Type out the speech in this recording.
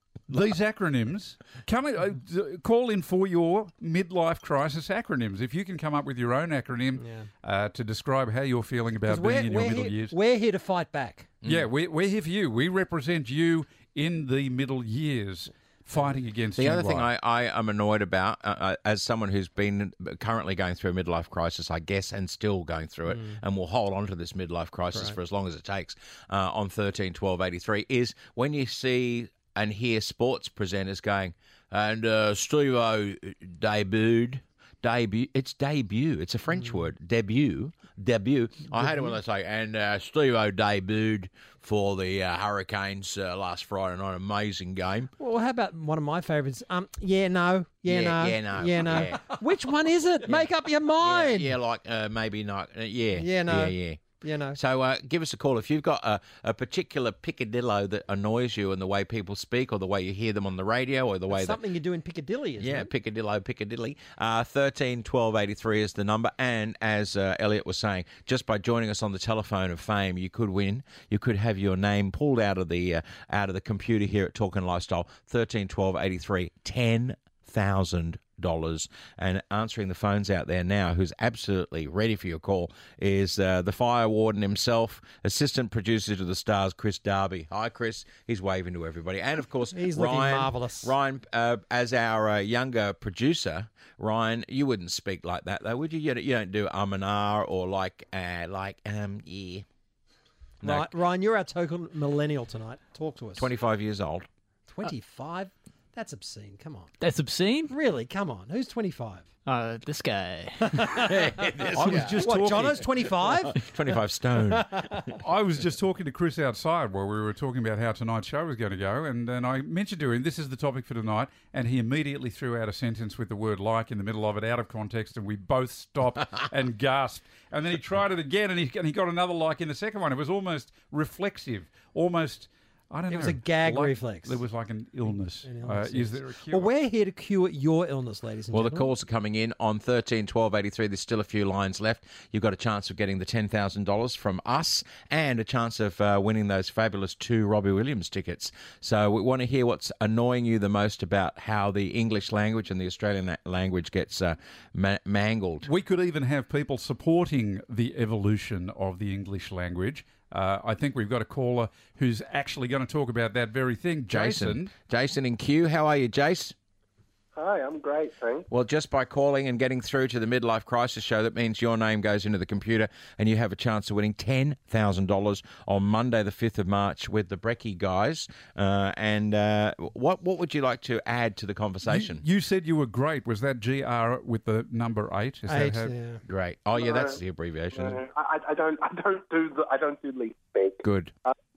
These acronyms come in, uh, d- call in for your midlife crisis acronyms. If you can come up with your own acronym uh, to describe how you're feeling about 'Cause being we're, in your we're middle here, years. we're here to fight back. Mm. Yeah, we're, we're here for you. We represent you in the middle years fighting against The you, other thing Ryan. I, I am annoyed about, uh, uh, as someone who's been currently going through a midlife crisis, I guess, and still going through it, Mm. and will hold on to this midlife crisis for as long as it takes, uh, on 13, 12, 83, is when you see and hear sports presenters going, and uh, Steve O debuted. Debut. It's debut. It's a French Mm. word. Debut. Debut. I hate it when they say, and uh, Steve O debuted for the uh, Hurricanes uh, last Friday night. Amazing game. Well, how about one of my favourites? Um, yeah, no, Yeah, yeah, no, yeah, no, yeah, no. yeah. Which one is it? Make up your Yeah, mind. Yeah, like uh, maybe not. Uh, yeah. Yeah, Yeah, no. yeah. You know, So uh, give us a call if you've got a, a particular picadillo that annoys you in the way people speak or the way you hear them on the radio or the way that. something you do in Piccadilly, isn't Yeah, it? picadillo, piccadilly. Uh, 13 12 83 is the number. And as uh, Elliot was saying, just by joining us on the telephone of fame, you could win. You could have your name pulled out of the uh, out of the computer here at Talking Lifestyle. 13 12 83, 10,000 dollars and answering the phones out there now who's absolutely ready for your call is uh, the fire warden himself assistant producer to the stars chris darby hi chris he's waving to everybody and of course He's looking ryan marvellous. ryan uh, as our uh, younger producer ryan you wouldn't speak like that though would you you don't, you don't do um and ah or like uh, like um yeah No. Right, Ryan, you're our token millennial tonight. Talk to us. 25 years old 25? That's obscene. Come on. That's obscene. Really? Come on. Who's 25? Uh, this guy. I was just What, talking. Jono's 25? 25 stone I was just talking to Chris outside while we were talking about how tonight's show was going to go, and then I mentioned to him this is the topic for tonight, and he immediately threw out a sentence with the word "like" in the middle of it, out of context, and we both stopped and gasped. And then he tried it again, and he and he got another "like" in the second one. It was almost reflexive, almost. I don't know. It was a gag reflex. It was like an illness. illness, uh, Is there a cure? well, we're here to cure your illness, ladies and Well, the gentlemen. calls are coming in on 13 12 83. There's still a few lines left. You've got a chance of getting the $10,000 from us and a chance of uh, winning those fabulous two Robbie Williams tickets. So we want to hear what's annoying you the most about how the English language and the Australian la- language gets uh, ma- mangled. We could even have people supporting the evolution of the English language. Uh, I think we've got a caller who's actually going to talk about that very thing, Jason. Jason in Q. How are you, Jace? Hi, I'm great, thanks. Well, just by calling and getting through to the Midlife Crisis Show, that means your name goes into the computer and you have a chance of winning $10,000 on Monday, the 5th of March, with the Brecky guys. Uh, and uh, what, what would you like to add to the conversation? You said you were great. Was that GR with the number eight? Is Eight, that how- yeah. Great. Oh, yeah, that's the abbreviation. isn't it? Uh, I, I don't, I don't do the, I don't do least speak. Good.